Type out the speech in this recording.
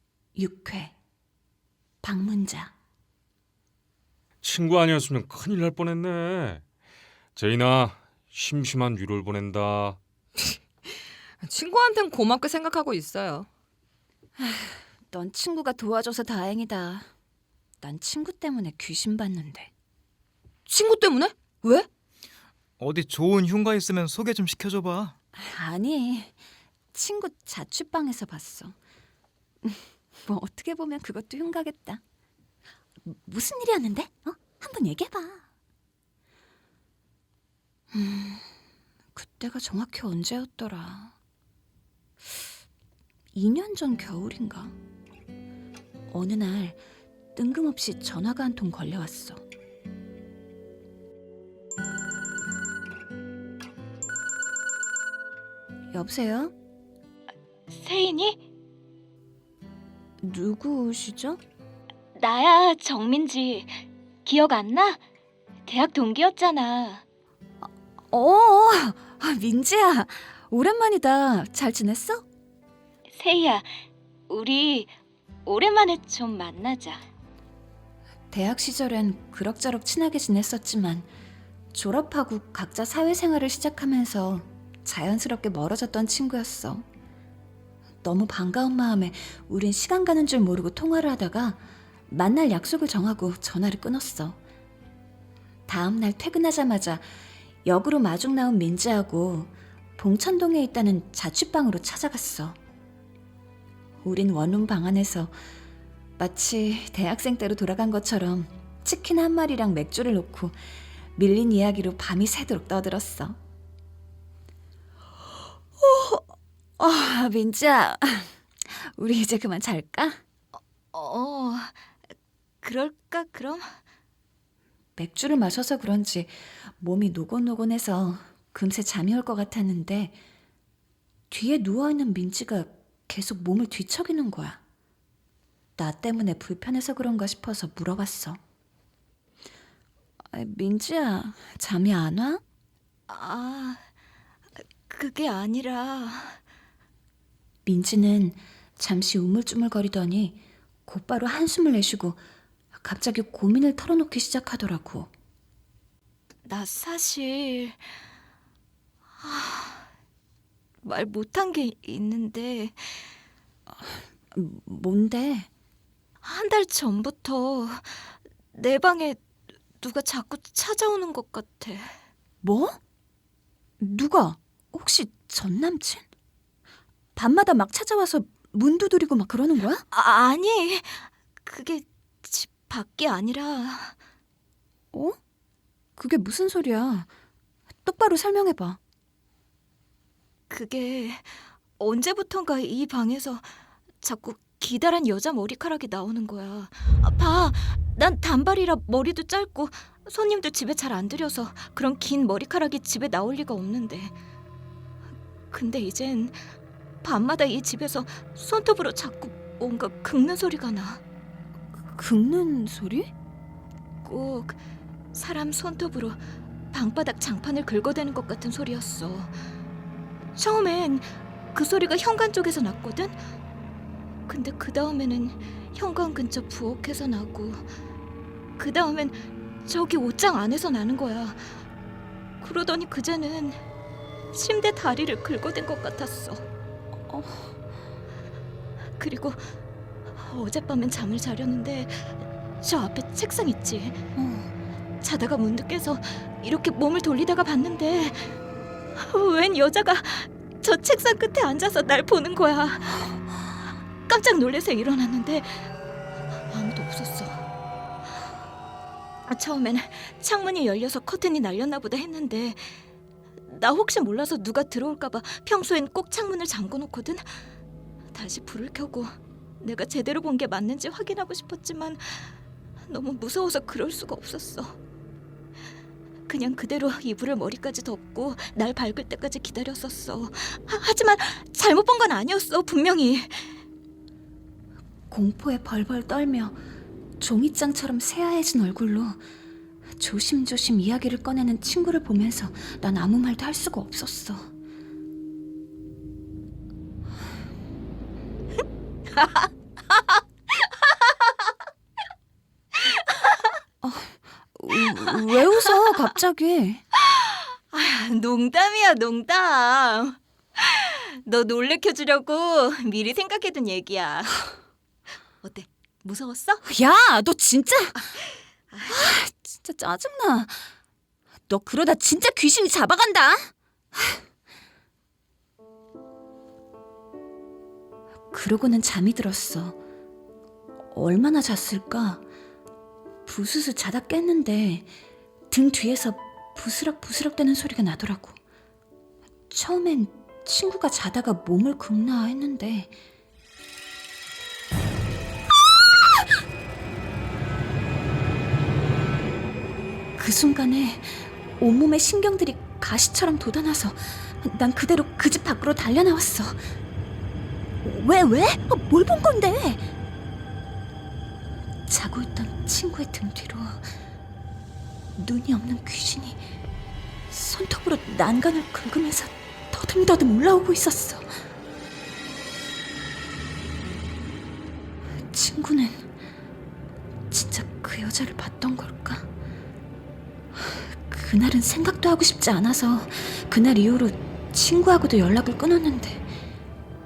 육회, 방문자. 친구 아니었으면 큰일 날 뻔했네. 제인아, 심심한 위로를 보낸다. 친구한텐 고맙게 생각하고 있어요. 넌 친구가 도와줘서 다행이다. 난 친구 때문에 귀신 봤는데. 친구 때문에? 왜? 어디 좋은 흉가 있으면 소개 좀 시켜줘봐. 아니, 친구 자취방에서 봤어. 뭐 어떻게 보면 그것도 흉가겠다. 무슨 일이었는데? 어? 한번 얘기해봐. 음, 그때가 정확히 언제였더라? 2년 전 겨울인가? 어느 날 뜬금없이 전화가 한 통 걸려왔어. 여보세요? 세인이? 누구시죠? 나야, 정민지. 기억 안 나? 대학 동기였잖아. 어, 아, 민지야. 오랜만이다. 잘 지냈어? 세희야, 우리 오랜만에 좀 만나자. 대학 시절엔 그럭저럭 친하게 지냈었지만 졸업하고 각자 사회생활을 시작하면서 자연스럽게 멀어졌던 친구였어. 너무 반가운 마음에 우린 시간 가는 줄 모르고 통화를 하다가 만날 약속을 정하고 전화를 끊었어. 다음 날 퇴근하자마자 역으로 마중 나온 민지하고 봉천동에 있다는 자취방으로 찾아갔어. 우린 원룸 방 안에서 마치 대학생 때로 돌아간 것처럼 치킨 한 마리랑 맥주를 놓고 밀린 이야기로 밤이 새도록 떠들었어. 어, 아, 민지야, 우리 이제 그만 잘까? 어, 그럴까, 그럼? 맥주를 마셔서 그런지 몸이 노곤노곤해서 금세 잠이 올 것 같았는데 뒤에 누워있는 민지가 계속 몸을 뒤척이는 거야. 나 때문에 불편해서 그런가 싶어서 물어봤어. 아, 민지야, 잠이 안 와? 아, 그게 아니라. 민지는 잠시 우물쭈물거리더니 곧바로 한숨을 내쉬고 갑자기 고민을 털어놓기 시작하더라고. 나 사실. 아, 말 못한 게 있는데, 뭔데? 한 달 전부터 내 방에 누가 자꾸 찾아오는 것 같아. 뭐? 누가? 혹시 전 남친? 밤마다 막 찾아와서 문 두드리고 막 그러는 거야? 아, 아니, 그게 집 밖이 아니라. 어? 그게 무슨 소리야? 똑바로 설명해봐. 그게 언제부턴가 이 방에서 자꾸 기다란 여자 머리카락이 나오는 거야. 아, 봐, 난 단발이라 머리도 짧고 손님도 집에 잘 안 들여서 그런 긴 머리카락이 집에 나올 리가 없는데. 근데 이젠 밤마다 이 집에서 손톱으로 자꾸 뭔가 긁는 소리가 나. 긁는 소리? 꼭 사람 손톱으로 방바닥 장판을 긁어대는 것 같은 소리였어. 처음엔 그 소리가 현관 쪽에서 났거든. 근데 그 다음에는 현관 근처 부엌에서 나고, 그 다음엔 저기 옷장 안에서 나는 거야. 그러더니 그제는 침대 다리를 긁어댄 것 같았어. 어. 그리고 어젯밤엔 잠을 자려는데 저 앞에 책상 있지. 어, 자다가 문득 깨서 이렇게 몸을 돌리다가 봤는데 웬 여자가 저 책상 끝에 앉아서 날 보는 거야. 깜짝 놀라서 일어났는데 아무도 없었어. 처음엔 창문이 열려서 커튼이 날렸나 보다 했는데 나 혹시 몰라서 누가 들어올까봐 평소엔 꼭 창문을 잠궈 놓거든. 다시 불을 켜고 내가 제대로 본 게 맞는지 확인하고 싶었지만 너무 무서워서 그럴 수가 없었어. 그냥 그대로 이불을 머리까지 덮고 날 밝을 때까지 기다렸었어. 하, 하지만 잘못 본 건 아니었어, 분명히. 공포에 벌벌 떨며 종이장처럼 새하얘진 얼굴로 조심조심 이야기를 꺼내는 친구를 보면서 난 아무 말도 할 수가 없었어. 왜 웃어 갑자기? 농담이야, 농담. 너 놀래켜 주려고 미리 생각해둔 얘기야. 어때? 무서웠어? 야, 너 진짜 아, 진짜 짜증나. 너 그러다 진짜 귀신이 잡아간다. 그러고는 잠이 들었어. 얼마나 잤을까? 부스스 자다 깼는데 등 뒤에서 부스럭 부스럭 대는 소리가 나더라고. 처음엔 친구가 자다가 몸을 긁나 했는데 그 순간에 온몸의 신경들이 가시처럼 돋아나서 난 그대로 그 집 밖으로 달려나왔어. 왜 왜? 어, 뭘본 건데? 자고 있던 친구의 등 뒤로 눈이 없는 귀신이 손톱으로 난간을 긁으면서 더듬더듬 올라오고 있었어. 친구는 진짜 그 여자를 봤던 걸까? 그날은 생각도 하고 싶지 않아서 그날 이후로 친구하고도 연락을 끊었는데